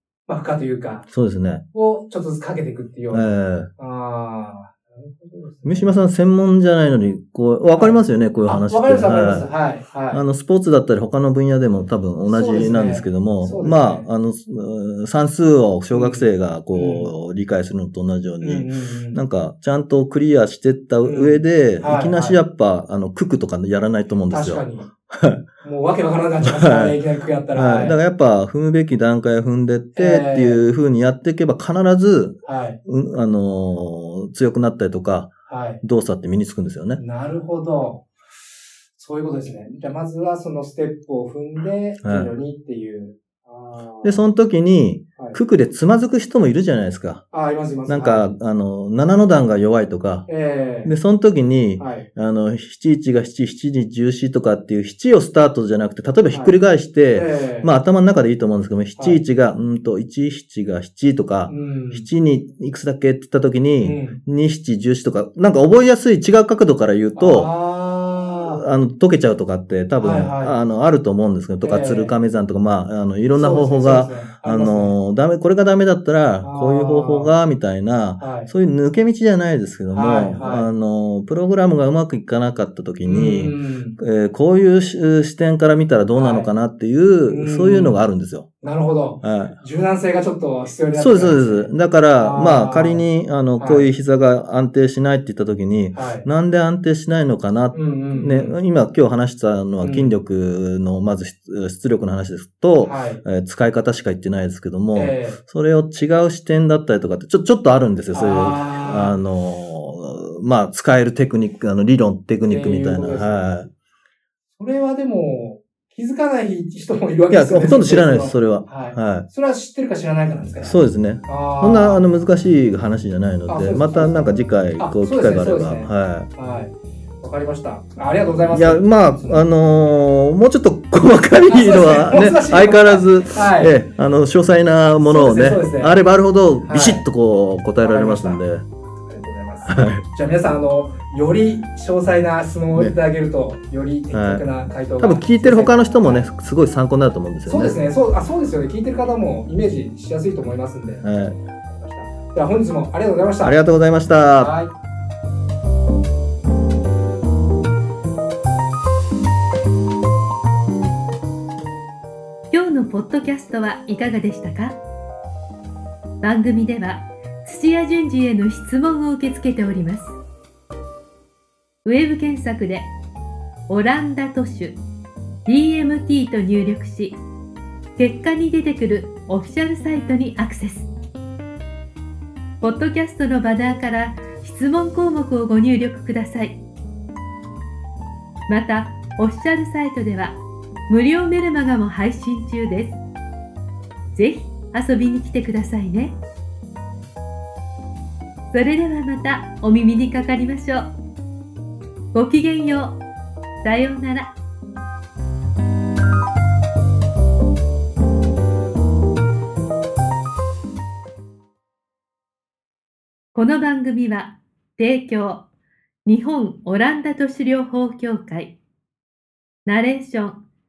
まあ、負荷というか、そうですね。をちょっとずつかけていくっていうようえな。ああ、ーなるほどですね三島さん専門じゃないのに、こう、わかりますよね、こういう話って。あわかります、わかります。はいはい、はい。あの、スポーツだったり他の分野でも多分同じなんですけども、そうですねそうですまねあ、あの、うん算数を小学生がこう、理解するのと同じよううに、んうんうんなんか、ちゃんとクリアしてった上で、うんはいいきなしやっぱ、あの、九九とかやらないと思うんです確よ。かに。もうわけわからなくなっちゃいますからね、いきなり句やったら。はい。だからやっぱ、踏むべき段階を踏んでって、っていう風にやっていけば必ず、はい。うんあのー強くなったりとか、はい。動作って身につくんですよね。なるほど。そういうことですね。じゃあ、まずはそのステップを踏んで、徐々にっていう。あーで、その時はに、い九九でつまずく人もいるじゃないですか。あ、いますいます。なんはかい、、あの、7の段が弱いとか。ええで、その時に、はい。あの、71が7、7に14とかっていう、7をスタートじゃなくて、例えばひっくり返して、ええまあ頭の中でいいと思うんですけども、71が、うんと、17が7とかう、ん。 7にいくつだっけって言った時うに、ん。 2、7、14とか、なんか覚えやすい違う角度から言うと、ああ、あの、溶けちゃうとかって多分、はいはいあの、あると思うんですけど、とえか、え鶴亀山とか、まあ、あの、いいろんな方法が、、ありますねの、ダメ、これがダメだったら、ーこういう方法が、みたいな、はい。そういう抜け道じゃないですけども、はいはいあの、プログラムがうまくいかなかった時うに、んえーこういうし視点から見たらどうなのかなっていう、はいそういうのがあるんですよ。なるほど。は柔軟性がちょっと必要にい、なそうです、そうです。だから、あーまあ、仮に、あの、はいこういう膝が安定しないって言った時に、す。はい。なんで安定しないのかな、うんうん。ね、今今日話したのはうん筋力の、まず出出力の話ですと、はい。えー使い方しか言ってないですけども、ええそれを違う視点だったりとかって、ちょ、ちょっとあるんですよ、そういう。ああーのー、まあ、使えるテクニック、あの、理論、テクニックみたいっていうこな。とですねはそれはでも、気づかない人もいるわい。いけや、ですよほね。とんど知らないです、それは。はい。はそれは知ってるか知らないかなんですかい。ね。そうですね。あーそんな、あの、難しい話じゃないあのそうで、ですまたなんか次回、あこう、そ機うですね会があれそば。うですねははい。わかりました。ありがとうございまい。す。いや、まあ、あのー、もうちょっと細かいのはあそうですねね、もう少し相変わらず、はい。ええ、あの、詳細なものそをねうですねそうですね、あればあるほど、ビシッとこう、答えられますんで。はありがとうございます。じゃあ皆さん、あの、より詳細な質問をいただけると、より的確な回答い。が、多分聞いてる他の人もね、すごい参考になると思うんですよそうね。ですね。そう、あ、そうですよね。聞いてる方もイメージしやすいと思いますんで。はい。じゃあ本日もありがとうございました。ありがとうございました。はい。今日のポッドキャストはいかがでしたか番組では土屋順次への質問を受け付けておりますウェブ検索で「オランダ都市 DMT」と入力し結果に出てくるオフィシャルサイトにアクセスポッドキャストのバナーから質問項目をご入力くださいまたオフィシャルサイトでは「無料メルマガも配信中です。ぜひ遊びに来てくださいね。それではまたお耳にかかりましょう。ごきげんよう。さようなら。この番組は提供日本オランダ都市療法協会ナレーション